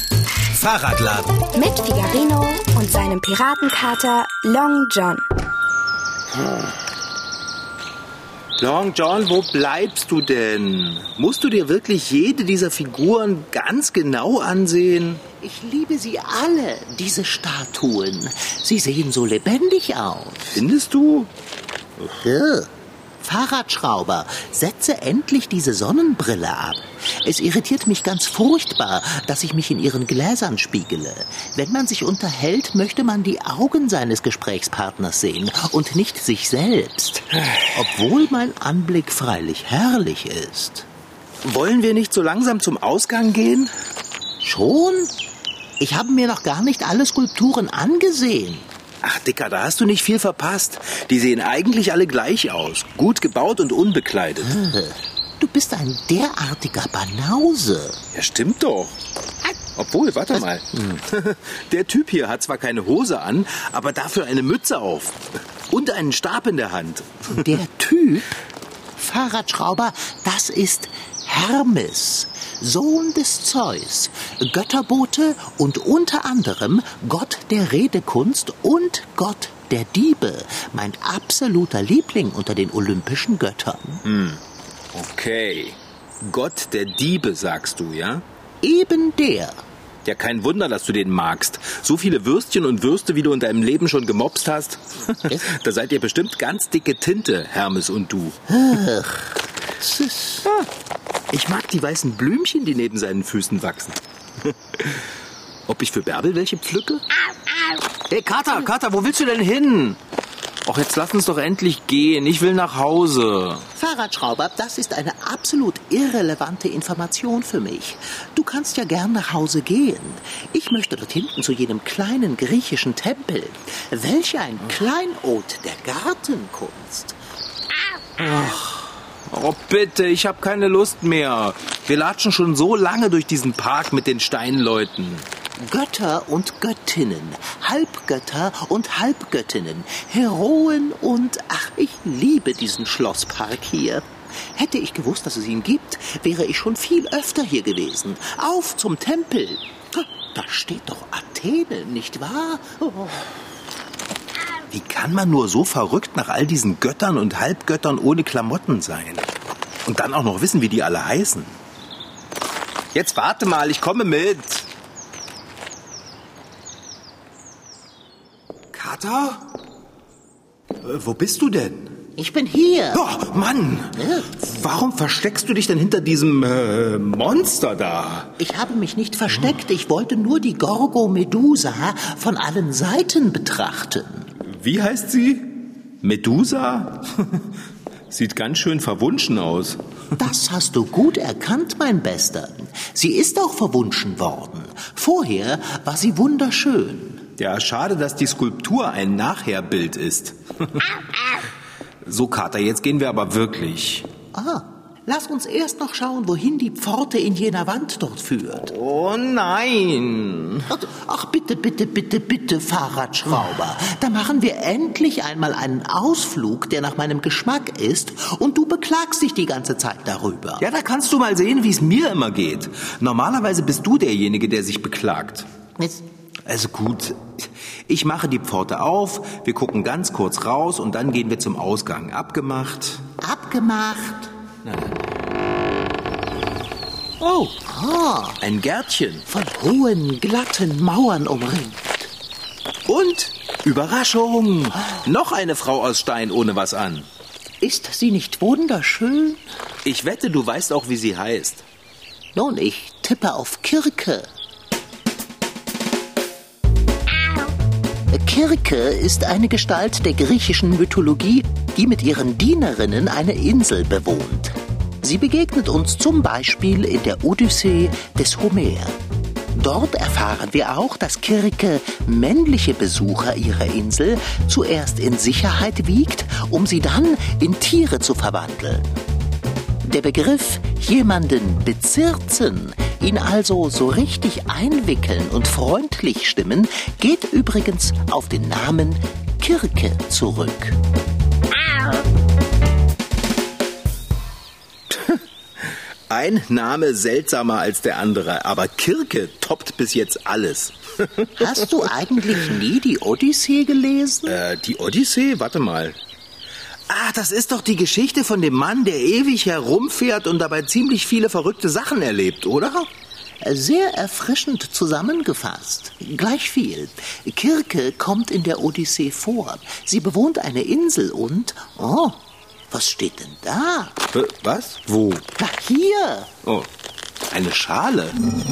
Fahrradladen. mit Figarino und seinem Piratenkater Long John. Long John, wo bleibst du denn? Musst du dir wirklich jede dieser Figuren ganz genau ansehen? Ich liebe sie alle, diese Statuen. Sie sehen so lebendig aus. Findest du? Ja. Fahrradschrauber, setze endlich diese Sonnenbrille ab. Es irritiert mich ganz furchtbar, dass ich mich in ihren Gläsern spiegele. Wenn man sich unterhält, möchte man die Augen seines Gesprächspartners sehen und nicht sich selbst. Obwohl mein Anblick freilich herrlich ist. Wollen wir nicht so langsam zum Ausgang gehen? Schon? Ich habe mir noch gar nicht alle Skulpturen angesehen. Ach, Dicker, da hast du nicht viel verpasst. Die sehen eigentlich alle gleich aus. Gut gebaut und unbekleidet. Du bist ein derartiger Banause. Ja, stimmt doch. Obwohl, warte mal. Der Typ hier hat zwar keine Hose an, aber dafür eine Mütze auf. Und einen Stab in der Hand. Der Typ, Fahrradschrauber, das ist Hermes, Sohn des Zeus, Götterbote und unter anderem Gott der Redekunst und Gott der Diebe, mein absoluter Liebling unter den olympischen Göttern. Okay. Gott der Diebe, sagst du, ja? Eben der. Ja, kein Wunder, dass du den magst. So viele Würstchen und Würste, wie du in deinem Leben schon gemobst hast. da seid ihr bestimmt ganz dicke Tinte, Hermes und du. Ah, Ich mag die weißen Blümchen, die neben seinen Füßen wachsen. Ob ich für Bärbel welche pflücke? Hey, Kater, Kater, wo willst du denn hin? Och, jetzt lass uns doch endlich gehen. Ich will nach Hause. Fahrradschrauber, das ist eine absolut irrelevante Information für mich. Du kannst ja gern nach Hause gehen. Ich möchte dort hinten zu jenem kleinen griechischen Tempel. Welch ein Kleinod der Gartenkunst. Oh, bitte, ich habe keine Lust mehr. Wir latschen schon so lange durch diesen Park mit den Steinleuten. Götter und Göttinnen, Halbgötter und Halbgöttinnen, Heroen und ach, ich liebe diesen Schlosspark hier. Hätte ich gewusst, dass es ihn gibt, wäre ich schon viel öfter hier gewesen. Auf zum Tempel. Da steht doch Athene, nicht wahr? Oh. Wie kann man nur so verrückt nach all diesen Göttern und Halbgöttern ohne Klamotten sein? Und dann auch noch wissen, wie die alle heißen. Jetzt warte mal, ich komme mit. Kater? Äh, wo bist du denn? Ich bin hier. Oh, Mann! Warum versteckst du dich denn hinter diesem äh, Monster da? Ich habe mich nicht versteckt. Ich wollte nur die Gorgo Medusa von allen Seiten betrachten. Wie heißt sie? Medusa? Sieht ganz schön verwunschen aus. Das hast du gut erkannt, mein Bester. Sie ist auch verwunschen worden. Vorher war sie wunderschön. Ja, schade, dass die Skulptur ein Nachherbild ist. so, Kater, jetzt gehen wir aber wirklich. Ah, lass uns erst noch schauen, wohin die Pforte in jener Wand dort führt. Oh nein! Ach, Ach, bitte, bitte, bitte, bitte, Fahrradschrauber. Da machen wir endlich einmal einen Ausflug, der nach meinem Geschmack ist, und du beklagst dich die ganze Zeit darüber. Ja, da kannst du mal sehen, wie es mir immer geht. Normalerweise bist du derjenige, der sich beklagt. Jetzt, Also gut, ich mache die Pforte auf, wir gucken ganz kurz raus und dann gehen wir zum Ausgang. Abgemacht. abgemacht. Oh, Ah, ein Gärtchen. von hohen, glatten Mauern umringt. Und Überraschung! Noch eine Frau aus Stein ohne was an. Ist sie nicht wunderschön? Ich wette, du weißt auch, wie sie heißt. Nun, ich tippe auf Kirke. Kirke ist eine Gestalt der griechischen Mythologie, die mit ihren Dienerinnen eine Insel bewohnt. Sie begegnet uns zum Beispiel in der Odyssee des Homer. Dort erfahren wir auch, dass Kirke männliche Besucher ihrer Insel zuerst in Sicherheit wiegt, um sie dann in Tiere zu verwandeln. Der Begriff jemanden bezirzen, ihn also so richtig einwickeln und freundlich stimmen, geht übrigens auf den Namen Kirke zurück. Ein Name seltsamer als der andere, aber Kirke toppt bis jetzt alles. Hast du eigentlich nie die Odyssee gelesen? Äh, die Odyssee? Warte mal. Ah, das ist doch die Geschichte von dem Mann, der ewig herumfährt und dabei ziemlich viele verrückte Sachen erlebt, oder? Sehr erfrischend zusammengefasst. Gleich viel. Kirke kommt in der Odyssee vor. Sie bewohnt eine Insel und... Oh, was steht denn da? Äh, Was? Wo? Na, hier. Oh, eine Schale.